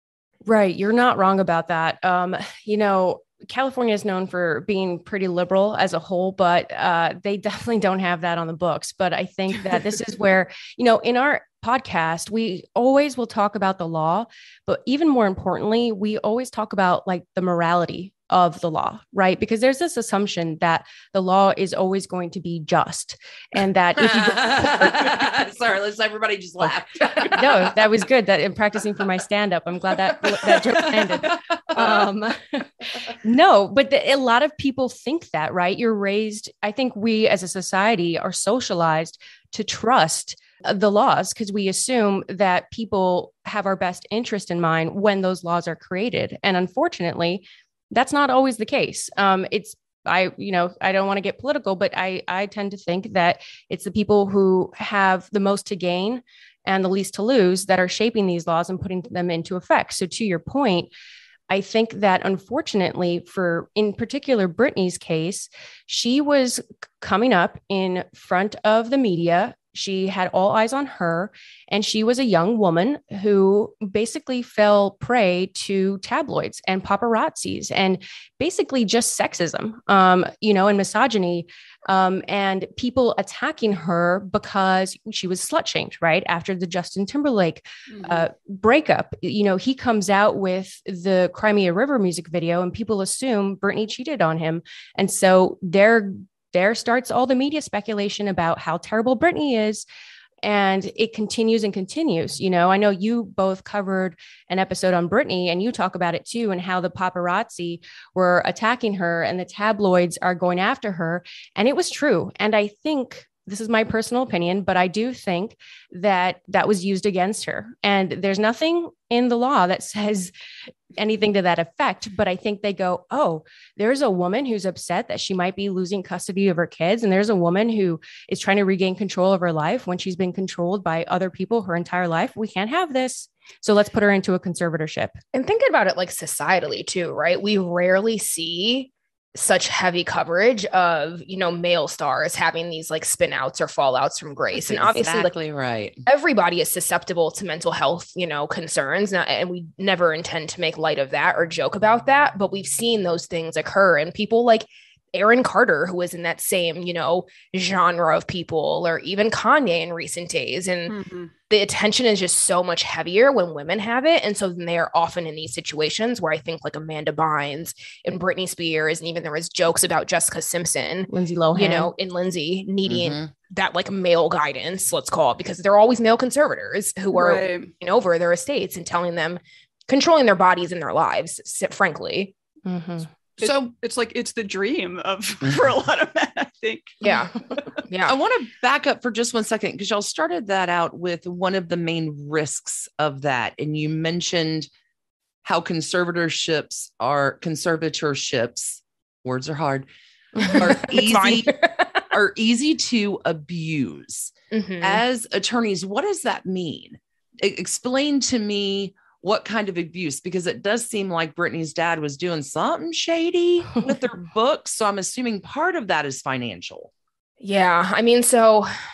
Right. You're not wrong about that. Um, you know, California is known for being pretty liberal as a whole, but uh, they definitely don't have that on the books. But I think that this is where, you know, in our podcast, we always will talk about the law, but even more importantly, we always talk about like the morality of the law, right? Because there's this assumption that the law is always going to be just and that if you sorry, let's everybody just oh, laugh. no, that was good. That in practicing for my stand-up, I'm glad that that joke ended. Um, no, but the, a lot of people think that, right? You're raised, I think we as a society are socialized to trust the laws because we assume that people have our best interest in mind when those laws are created. And unfortunately, that's not always the case. Um, it's I, you know, I don't want to get political, but I, I tend to think that it's the people who have the most to gain and the least to lose that are shaping these laws and putting them into effect. So, to your point, I think that unfortunately, for in particular Britney's case, she was coming up in front of the media she had all eyes on her, and she was a young woman who basically fell prey to tabloids and paparazzis and basically just sexism, um, you know, and misogyny, um, and people attacking her because she was slut shamed, right? After the Justin Timberlake mm-hmm. uh, breakup, you know, he comes out with the Cry Me a River music video, and people assume Britney cheated on him. And so they're there starts all the media speculation about how terrible Britney is. And it continues and continues. You know, I know you both covered an episode on Britney and you talk about it too, and how the paparazzi were attacking her and the tabloids are going after her. And it was true. And I think this is my personal opinion, but I do think that that was used against her. And there's nothing in the law that says anything to that effect. But I think they go, oh, there's a woman who's upset that she might be losing custody of her kids. And there's a woman who is trying to regain control of her life when she's been controlled by other people her entire life. We can't have this. So let's put her into a conservatorship. And thinking about it like societally too, right? We rarely see such heavy coverage of you know male stars having these like spin outs or fallouts from grace That's and obviously exactly like right. everybody is susceptible to mental health you know concerns and we never intend to make light of that or joke about that but we've seen those things occur and people like Aaron Carter, who was in that same, you know, genre of people, or even Kanye in recent days. And Mm-hmm. the attention is just so much heavier when women have it. And so then they are often in these situations where I think like Amanda Bynes and Britney Spears, and even there was jokes about Jessica Simpson, Lindsay Lohan. you know, in Lindsay needing Mhm. that like male guidance, let's call it, because they're always male conservators who are Right. over their estates and telling them, controlling their bodies and their lives, s- frankly. Mhm. It- So It's like it's the dream of for a lot of men, I think. Yeah. Yeah. I want to back up for just one second because y'all started that out with one of the main risks of that. And you mentioned how conservatorships are conservatorships, words are hard, are It's fine. easy are easy to abuse. Mhm. As attorneys, what does that mean? Explain to me what kind of abuse, because it does seem like Britney's dad was doing something shady with their books. So I'm assuming part of that is financial. Yeah, I mean, so